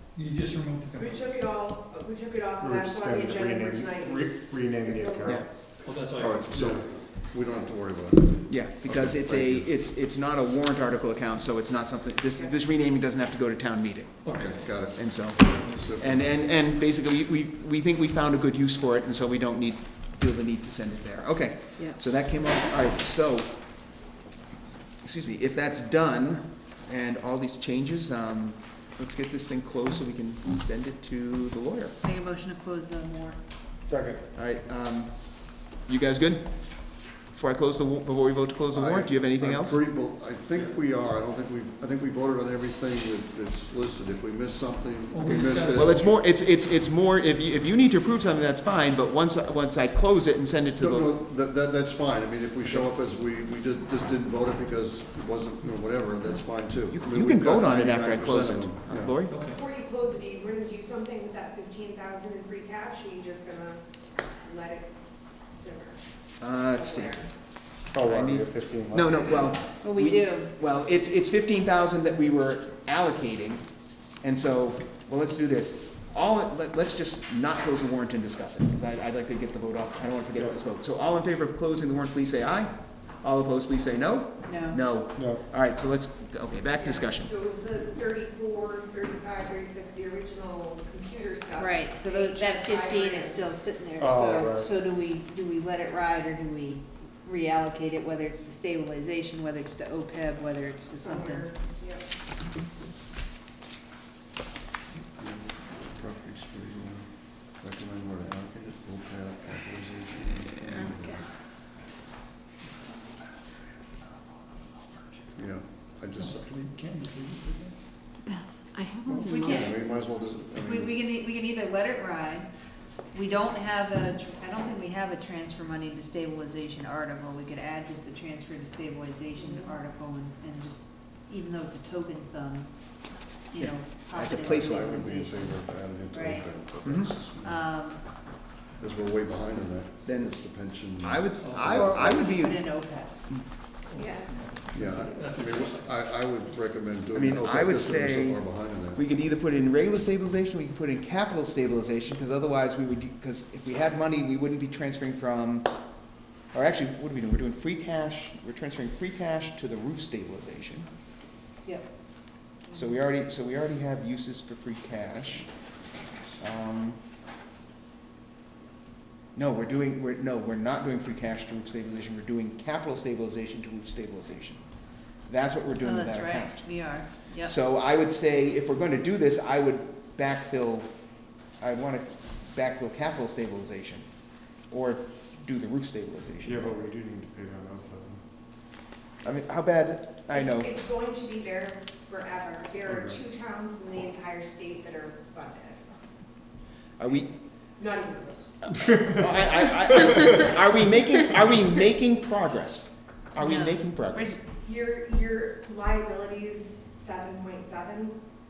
You just removed the, We well, took it all, uh, we took it We off, and were that's just why the gonna agenda for rename- tonight re- was. rename the account. Yeah. that's all. All right, I- so we don't have to worry about it. Yeah, because Okay, it's a, thank you. it's, it's not a warrant article account, so it's not something, this, this renaming doesn't have to go to town meeting, Okay, Okay, got it. and so, So- and, and, and basically, we, we think we found a good use for it, and so we don't need, feel the need to send it there, okay. Yeah. So that came off, all right, so, excuse me, if that's done, and all these changes, um, let's get this thing closed so we can send it to the lawyer. Make a motion to close the warrant. Second. All right, um, you guys good? Before I close the, wa- before we vote to close the warrant, do you have anything I'm else? pretty- well, I think we are, I don't think we, I think we voted on everything that- that's listed. If we missed Well, something, we we missed discussed- it. Well, it's more, it's, it's, it's more, if you, if you need to approve something, that's fine, but once, once I close it and send it to No, the, no, that, that, that's fine. I mean, if we show up as we, we just, just didn't vote it because it wasn't, you know, whatever, that's fine too. you I mean, you we've can vote got on it after I close 99% of it. Uh, them. Yeah. Lori? okay. Before you close it, are you gonna do something with that fifteen thousand in free cash, or are you just gonna let it simmer? Uh, let's see. somewhere? Oh, I wow, we need- have fifteen left. No, no, well. Well, we do. Well, it's, it's fifteen thousand that we were allocating, and so, well, let's do this. All, let, let's just not close the warrant and discuss it, because I, I'd like to get the vote off, I don't wanna forget this vote. So all in favor of closing the warrant, please say aye. All opposed, please say no. Uh, No. No. No. All right, so let's, okay, back Yeah, discussion. So it was the thirty-four, thirty-five, thirty-six, the original computer stuff. Right, so tho- that fifteen is still sitting there, Oh, so, right. so do we, do we let it ride, or do we reallocate it, whether it's to stabilization, whether it's to OPEB, whether it's to something? Somewhere, yep. Properties for you, uh, recommend where to allocate it, full cap, capitalization. Yeah, I just, Can we- can we- can we- I have well, We yeah, can, we might as well just, I we, mean, we can, e- we can either let it ride, we don't have a, tr- I don't think we have a transfer money to stabilization article, we could add just the transfer to stabilization Mhm. article, and, and just, even though it's a token sum, you Yeah, know, as a positive placeholder. so I would be in favor of adding it to Right. OPEB. Because Um, we're way behind on that. Then- It's the pension. I would, s- I, I would be, put in OPEB. Yeah, Yeah, I mean, I, I would recommend doing. I mean, I OPEB would just because we're say So far behind on that. we could either put it in regular stabilization, we could put it in capital stabilization, because otherwise we would, because if we had money, we wouldn't be transferring from, or actually, what are we doing? We're doing free cash, we're transferring free cash to the roof stabilization. Yep. So we already, so we already have uses for free cash. Um, No, we're doing, we're, no, we're not doing free cash to roof stabilization, we're doing capital stabilization to roof stabilization. That's what we're doing Oh, with that that's right. account. We are, yep. So I would say, if we're gonna do this, I would backfill, I wanna backfill capital stabilization, or do the roof stabilization. Yeah, but we do need to pay that off. though. I mean, how bad, I It's- know, It's going to be there forever. There are Okay. two towns in the entire state that are funded, are we, not even close. I, I, I, are we making, are we making progress? Are we No. making progress? Rich- Your, your liability's seven point seven,